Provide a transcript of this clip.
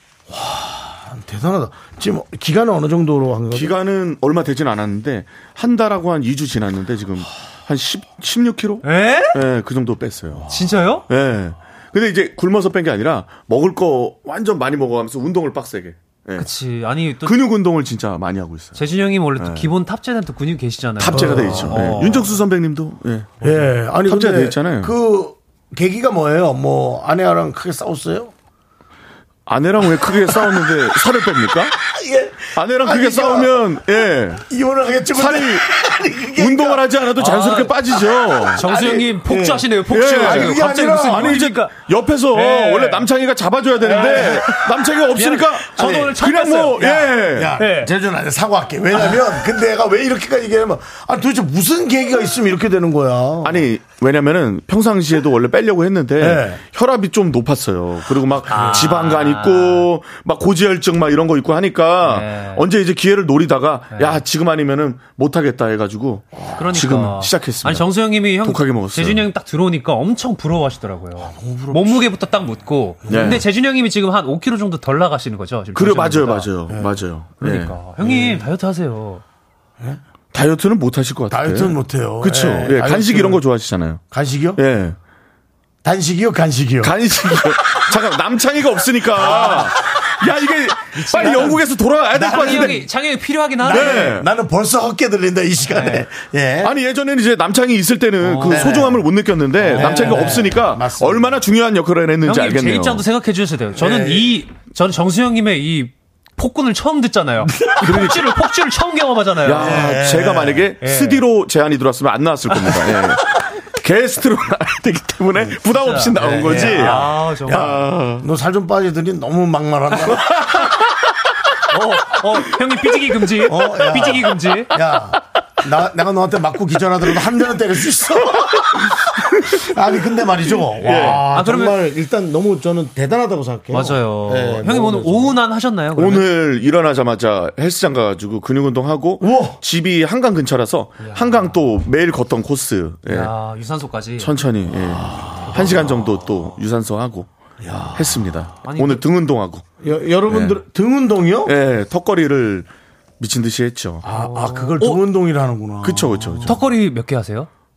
대단하다. 지금 기간은 어느 정도로 한 거죠? 기간은 얼마 되진 않았는데 한다라고 한 2주 지났는데 지금 한 10, 16kg? 예? 네, 그 정도 뺐어요. 진짜요? 예. 근데 이제 굶어서 뺀 게 아니라 먹을 거 완전 많이 먹어가면서 운동을 빡세게. 예. 그치. 아니, 또. 근육 운동을 진짜 많이 하고 있어요. 재준 형님 원래 또 네. 기본 탑재는 또 근육 계시잖아요. 탑재가 돼 있죠. 어. 예. 윤정수 선배님도 예. 예, 아니 탑재가 근데 돼 있잖아요. 그 계기가 뭐예요? 뭐 아내랑 크게 싸웠어요? 아내랑 왜 크게 싸웠는데 살을 뺍니까? 아내랑 크게 예. 아니, 이거- 싸우면 예. 이혼을 하겠죠. 근데. 살이 운동을 하지 않아도 자연스럽게 아, 빠지죠. 정수 아니, 형님 폭주하시네요, 폭주. 예. 아니, 지금 그게 갑자기 아니라, 무슨 아니 이제 옆에서 예. 원래 남창이가 잡아줘야 되는데 예. 남창이가 없으니까 미안해. 저도 아니, 오늘 처음 그냥 뭐 뺐어요. 예. 야, 야, 재준한테 사과할게. 왜냐면 근데 얘가 왜 이렇게까지 얘기하면 아 도대체 무슨 계기가 있으면 이렇게 되는 거야. 아니 왜냐면은 평상시에도 원래 빼려고 했는데 예. 혈압이 좀 높았어요. 그리고 막 아. 지방간 있고 막 고지혈증 막 이런 거 있고 하니까 아, 언제 이제 기회를 노리다가 야 지금 아니면은 못 하겠다 해가지고 그러니까. 지금 시작했습니다. 아니, 정수 형님이 형. 독하게 먹었어요. 아, 재준 형이 딱 들어오니까 엄청 부러워하시더라고요. 몸무게부터 딱 묻고. 네. 근데 재준 형님이 지금 한 5kg 정도 덜 나가시는 거죠? 지금 그래 맞아요 정수 맞아요 예. 형님보다. 맞아요. 그러니까. 형님, 다이어트 하세요. 다이어트는 못 하실 것 같아요. 다이어트는 못해요. 그쵸. 예, 예, 다이어트는- 간식 이런 거 좋아하시잖아요. 간식이요? 예. 단식이요, 간식이요. 간식이요. 잠깐, 남창이가 없으니까. 야, 이게 빨리 영국에서 돌아와야 될 것 장이 같은데. 형이, 장이 형이 필요하긴 하네. 네. 나는 벌써 헛게 들린다 이 시간에. 예. 어, 아니 예전에는 이제 남창이 있을 때는 그 네네. 소중함을 못 느꼈는데 어. 남창이가 네네. 없으니까 얼마나 중요한 역할을 했는지 형님 제 알겠네요. 입장도 생각해 주셔야 돼요. 저는 예, 예. 이, 저는 정수 형님의 이 폭군을 처음 듣잖아요. 폭주를, 폭주를 처음 경험하잖아요. 그러니까. 야, 제가 만약에 스디로 그 제안이 들어왔으면 안 나왔을 겁니다. 예. 게스트로 나와야 되기 때문에 부담 없이 나온 예, 거지. 예. 아, 정말. 야. 너 살 좀 빠지더니 너무 막말한다. 어, 형님 삐지기 금지. 어, 야. 삐지기 금지. 야, 나, 내가 너한테 맞고 기절하더라도 한 대는 때릴 수 있어. 아니, 근데 말이죠. 와, 예. 아, 그러면- 정말 일단 너무 저는 대단하다고 생각해요. 맞아요. 네, 예, 형님 오늘 오운한 하셨나요? 그러면? 뭐 오늘 일어나자마자 헬스장 가가지고 근육 어, 운동하고 집이 한강 근처라서 한강 또 매일 걷던 코스 예. 야, 유산소까지. 천천히 예. 한 시간 정도 또 유산소 하고 했습니다. 아니, 오늘 등 운동하고 여, 여러분들 네. 등 운동이요? 예 턱걸이를 미친 듯이 했죠. 아, 아, 그걸 등 운동이라 하는구나. 그쵸 그쵸. 그쵸. 턱걸이 몇 개 하세요?